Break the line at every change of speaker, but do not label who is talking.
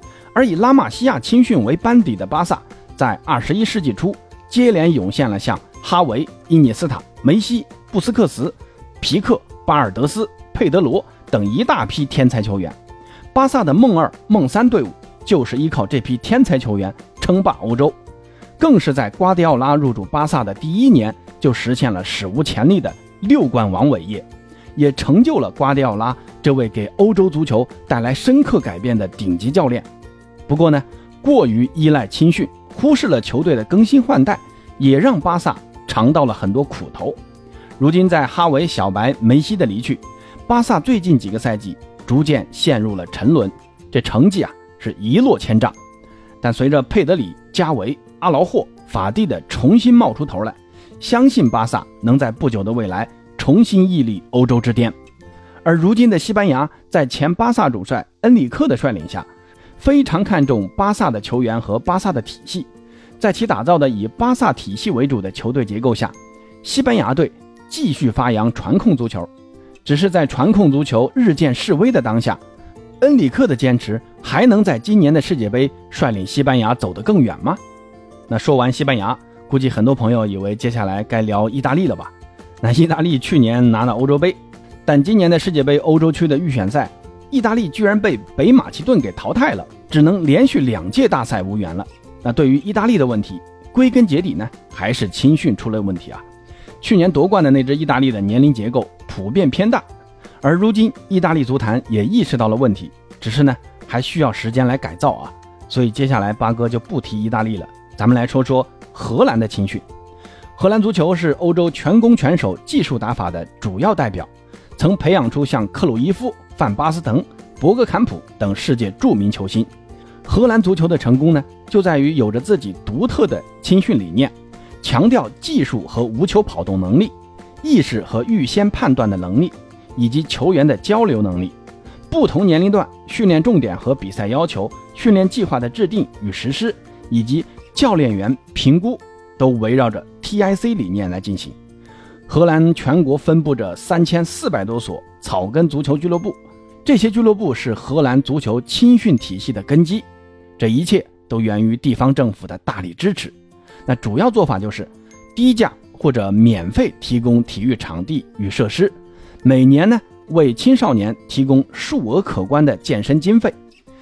而以拉玛西亚青训为班底的巴萨，在二十一世纪初接连涌现了像哈维、伊涅斯塔、梅西、布斯克茨、皮克、巴尔德斯、佩德罗等一大批天才球员。巴萨的梦二、梦三队伍就是依靠这批天才球员称霸欧洲，更是在瓜迪奥拉入主巴萨的第一年就实现了史无前例的六冠王伟业，也成就了瓜迪奥拉这位给欧洲足球带来深刻改变的顶级教练。不过呢，过于依赖青训，忽视了球队的更新换代，也让巴萨尝到了很多苦头。如今在哈维、小白、梅西的离去，巴萨最近几个赛季。逐渐陷入了沉沦，这成绩啊是一落千丈。但随着佩德里、加维、阿劳霍、法蒂的重新冒出头来，相信巴萨能在不久的未来重新屹立欧洲之巅。而如今的西班牙，在前巴萨主帅恩里克的率领下，非常看重巴萨的球员和巴萨的体系。在其打造的以巴萨体系为主的球队结构下，西班牙队继续发扬传控足球。只是在传控足球日渐式微的当下，恩里克的坚持还能在今年的世界杯率领西班牙走得更远吗？那说完西班牙，估计很多朋友以为接下来该聊意大利了吧？那意大利去年拿了欧洲杯，但今年的世界杯欧洲区的预选赛，意大利居然被北马其顿给淘汰了，只能连续两届大赛无缘了。那对于意大利的问题，归根结底呢，还是青训出了问题啊。去年夺冠的那支意大利的年龄结构普遍偏大，而如今意大利足坛也意识到了问题，只是呢还需要时间来改造啊。所以接下来八哥就不提意大利了，咱们来说说荷兰的青训。荷兰足球是欧洲全攻全守技术打法的主要代表，曾培养出像克鲁伊夫、范巴斯滕、博格坎普等世界著名球星。荷兰足球的成功呢，就在于有着自己独特的青训理念。强调技术和无球跑动能力、意识和预先判断的能力，以及球员的交流能力。不同年龄段训练重点和比赛要求、训练计划的制定与实施，以及教练员评估，都围绕着 TIC 理念来进行。荷兰全国分布着三千四百多所草根足球俱乐部，这些俱乐部是荷兰足球青训体系的根基。这一切都源于地方政府的大力支持。那主要做法就是低价或者免费提供体育场地与设施，每年呢为青少年提供数额可观的健身经费。